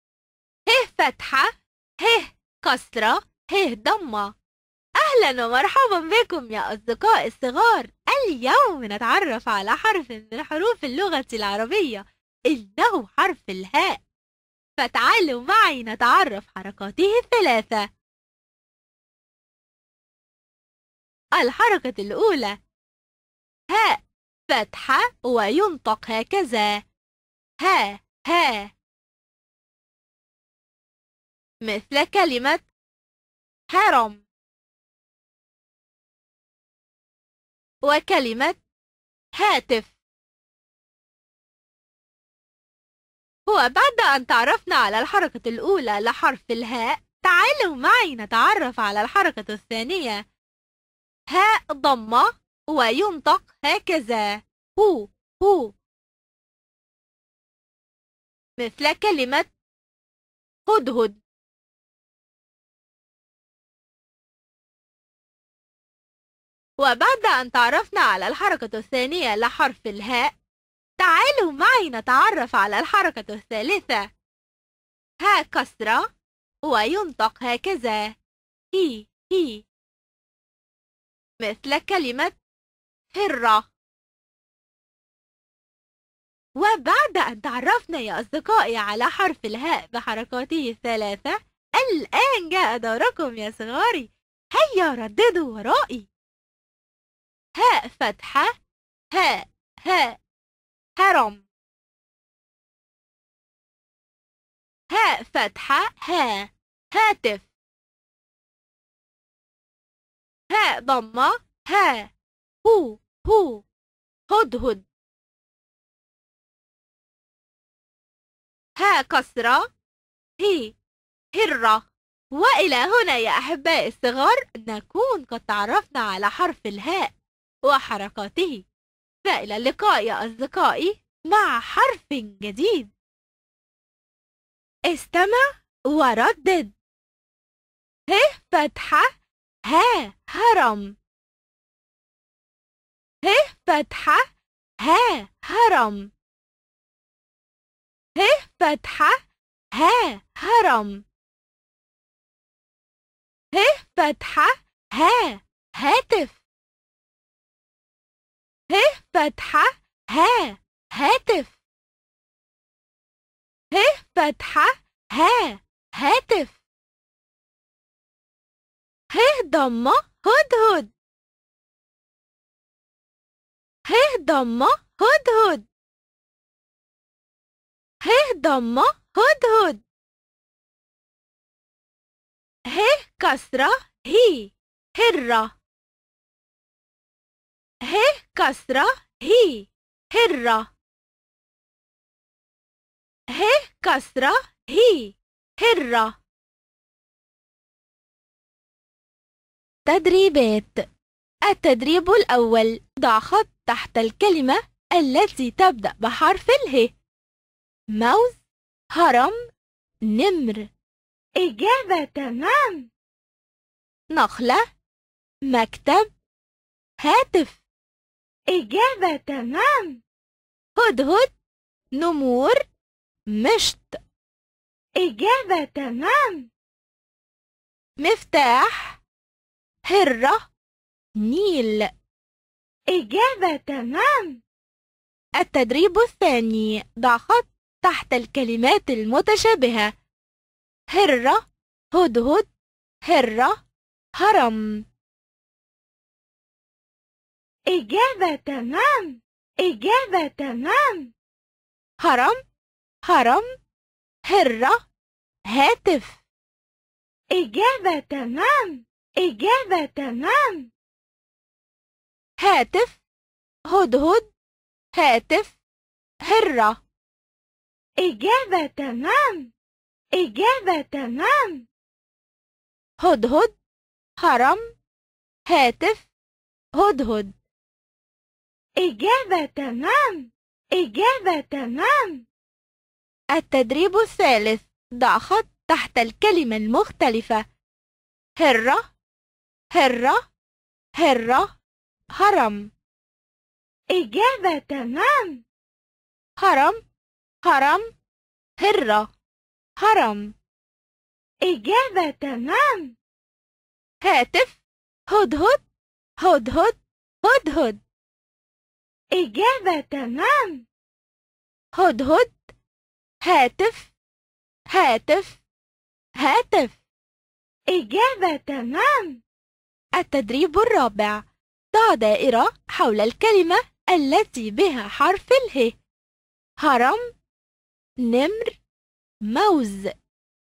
ه فتحة ه كسرة ه ضمة. أهلا ومرحبا بكم يا أصدقاء الصغار. اليوم نتعرف على حرف من حروف اللغة العربية إنه حرف الهاء. فتعالوا معي نتعرف حركاته الثلاثة. الحركة الأولى. هاء فتحة وينطق هكذا. ها ها. مثل كلمة هرم وكلمة هاتف. وبعد أن تعرفنا على الحركة الأولى لحرف الهاء تعالوا معي نتعرف على الحركة الثانية. هاء ضمة وينطق هكذا. هو هو. مثل كلمة هدهد وبعد أن تعرفنا على الحركة الثانية لحرف الهاء تعالوا معي نتعرف على الحركة الثالثة. ها كسرة وينطق هكذا. هي هي. مثل كلمة هرة وبعد أن تعرفنا يا أصدقائي على حرف الهاء بحركاته الثلاثة الآن جاء دوركم يا صغاري. هيا رددوا ورائي. هاء فتحة هاء هاء هرم. هاء فتحة ها هاتف. هاء ضمة ها هو هو. هدهد ها كسرة. هي هرة. وإلى هنا يا أحبائي الصغار نكون قد تعرفنا على حرف الهاء وحركاته. فإلى اللقاء يا أصدقائي مع حرف جديد. استمع وردد. ه فتحة. ها هرم. ه فتحة. ها هرم. ه فتحة ها هرم. ه فتحة ها هاتف. ه فتحة ها هاتف. ه فتحة ها هاتف. ه ضمة هدهد. ه ضمة هدهد. ه ضمة هدهد ه كسرة هي هرة. ه كسرة هي هرة. ه كسرة هي هرة. تدريبات. التدريب الأول. ضع خط تحت الكلمة التي تبدأ بحرف اله موز هرم نمر. إجابة تمام. نخلة مكتب هاتف. إجابة تمام. هدهد نمور مشط. إجابة تمام. مفتاح هرة نيل. إجابة تمام. التدريب الثاني ضع خط تحت الكلمات المتشابهة. هرة هدهد هرة هرم. إجابة تمام إجابة تمام. هرم هرم هرة هاتف. إجابة تمام إجابة تمام. هاتف هدهد هاتف هرة. إجابة تمام. إجابة تمام. هدهد هرم هاتف. هدهد إجابة تمام. إجابة تمام. التدريب الثالث. ضع خط تحت الكلمة المختلفة. هرة. هرة. هرة. هرم إجابة تمام. هرم هرم هرة هرم إجابة تمام. هاتف. هدهد هدهد هدهد إجابة تمام. هدهد هاتف. هاتف. هاتف. إجابة تمام. التدريب الرابع. ضع دائرة حول الكلمة التي بها حرف اله هرم نمر موز.